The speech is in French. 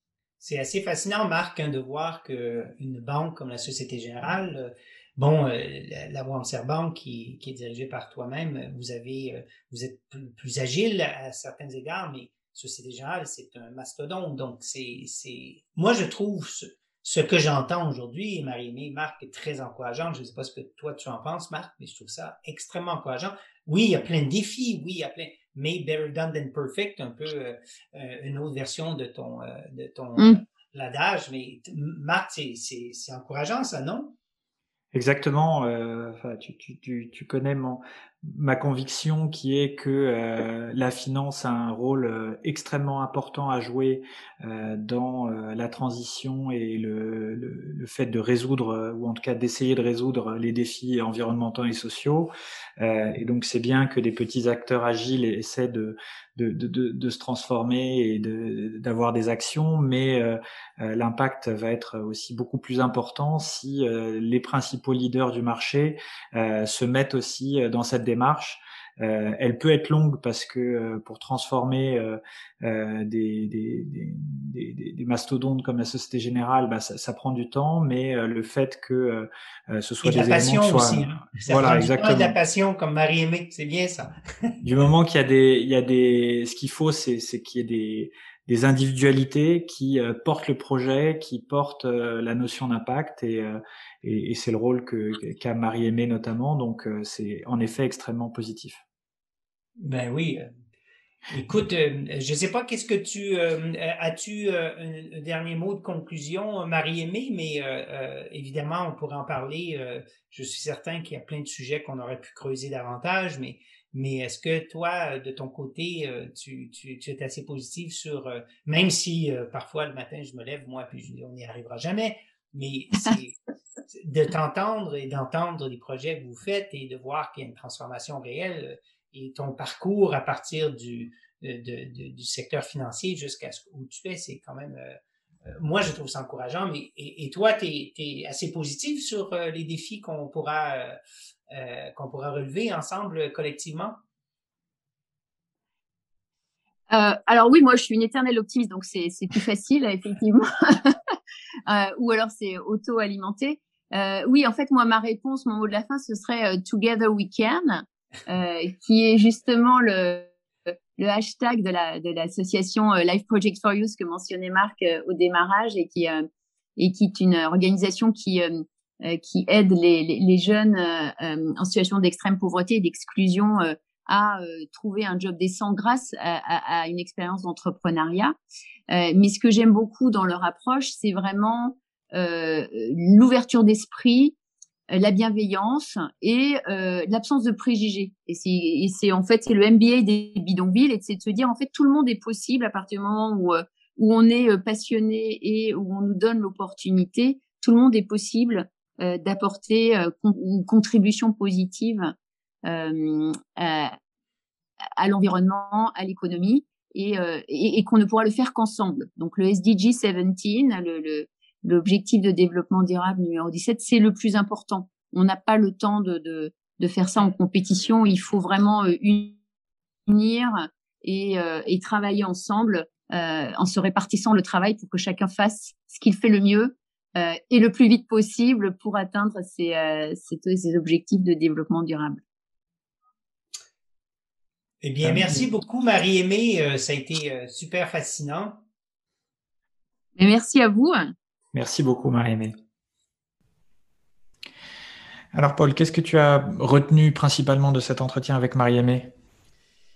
C'est assez fascinant, Marc, hein, de voir que une banque comme la Société Générale Bon, euh, la, la Bank qui, qui, est dirigée par toi-même, vous avez, euh, vous êtes plus, agile à certains égards, mais Société Générale, c'est un mastodonte. Donc, c'est, moi, je trouve ce, que j'entends aujourd'hui, Marie-Aimée, Marc, est très encourageant. Je ne sais pas ce que toi tu en penses, Marc, mais je trouve ça extrêmement encourageant. Oui, il y a plein de défis, oui, il y a plein, mais better done than perfect, un peu euh, une autre version de ton, de ton mm. l'adage. Mais Marc, c'est, c'est, c'est encourageant, ça, non? Exactement. Euh, tu, tu, tu, tu, connais mon, ma conviction qui est que euh, la finance a un rôle euh, extrêmement important à jouer euh, dans la transition et le, le, le, fait de résoudre, ou en tout cas d'essayer de résoudre les défis environnementaux et sociaux. et donc c'est bien que des petits acteurs agiles essaient de, de, se transformer et d'avoir des actions, mais l'impact va être aussi beaucoup plus important si les principaux leaders du marché se mettent aussi dans cette démarche. Euh, elle peut être longue parce que euh, pour transformer euh, des, des, des, des, mastodontes comme la Société Générale, bah, ça, ça, prend du temps, mais le fait que ce soit des passion aussi. Hein. voilà, exactement. de la passion comme Marie-Aimée, c'est bien ça. du moment qu'il y a des, il y a des, ce qu'il faut, c'est qu'il y ait des des individualités qui euh, portent le projet, qui portent euh, la notion d'impact et, euh, c'est le rôle qu'a Marie-Aimée notamment. Donc c'est en effet extrêmement positif. Ben oui. Écoute, je ne sais pas qu'est-ce que tu as-tu un, dernier mot de conclusion, Marie-Aimée, mais évidemment on pourrait en parler. je suis certain qu'il y a plein de sujets qu'on aurait pu creuser davantage, mais mais est-ce que toi, de ton côté, euh, tu, tu, tu es assez positif sur, euh, même si euh, parfois le matin je me lève, moi, puis je dis on n'y arrivera jamais, mais c'est de t'entendre et d'entendre les projets que vous faites et de voir qu'il y a une transformation réelle et ton parcours à partir du, de, du secteur financier jusqu'à ce où tu es, c'est quand même, moi je trouve ça encourageant, mais et, toi, tu es, es, assez positif sur les défis qu'on pourra euh, qu'on pourra relever ensemble collectivement? Euh, alors oui, moi je suis une éternelle optimiste, donc c'est plus facile effectivement. euh, ou alors c'est auto-alimenté. Euh, oui, en fait, moi ma réponse, mon mot de la fin, ce serait Together We Can, qui est justement le, le hashtag de la de l'association Life Project for Youth que mentionnait Marc au démarrage et qui et qui est une organisation qui euh, qui aide les, les, les jeunes euh, euh, en situation d'extrême pauvreté et d'exclusion à trouver un job décent grâce à, à, à une expérience d'entrepreneuriat. mais ce que j'aime beaucoup dans leur approche, c'est vraiment l'ouverture d'esprit, la bienveillance et l'absence de préjugés. Et c'est en fait c'est le MBA des bidonvilles et c'est de se dire en fait tout le monde est possible à partir du moment où où on est passionné et où on nous donne l'opportunité. Tout le monde est possible euh, d'apporter euh, une contribution positive euh, à, l'environnement, à l'économie, et, et, qu'on ne pourra le faire qu'ensemble. Donc le SDG 17, le, l'objectif de développement durable numéro 17, c'est le plus important. On n'a pas le temps de, de, de, faire ça en compétition. Il faut vraiment unir et, et travailler ensemble euh, en se répartissant le travail pour que chacun fasse ce qu'il fait le mieux euh, et le plus vite possible pour atteindre ces, euh, ces, objectifs de développement durable. Eh bien, merci beaucoup, Marie-Aimée. Euh, ça a été super fascinant. merci à vous. Merci beaucoup, Marie-Aimée. Alors, Paul, qu'est-ce que tu as retenu principalement de cet entretien avec Marie-Aimée?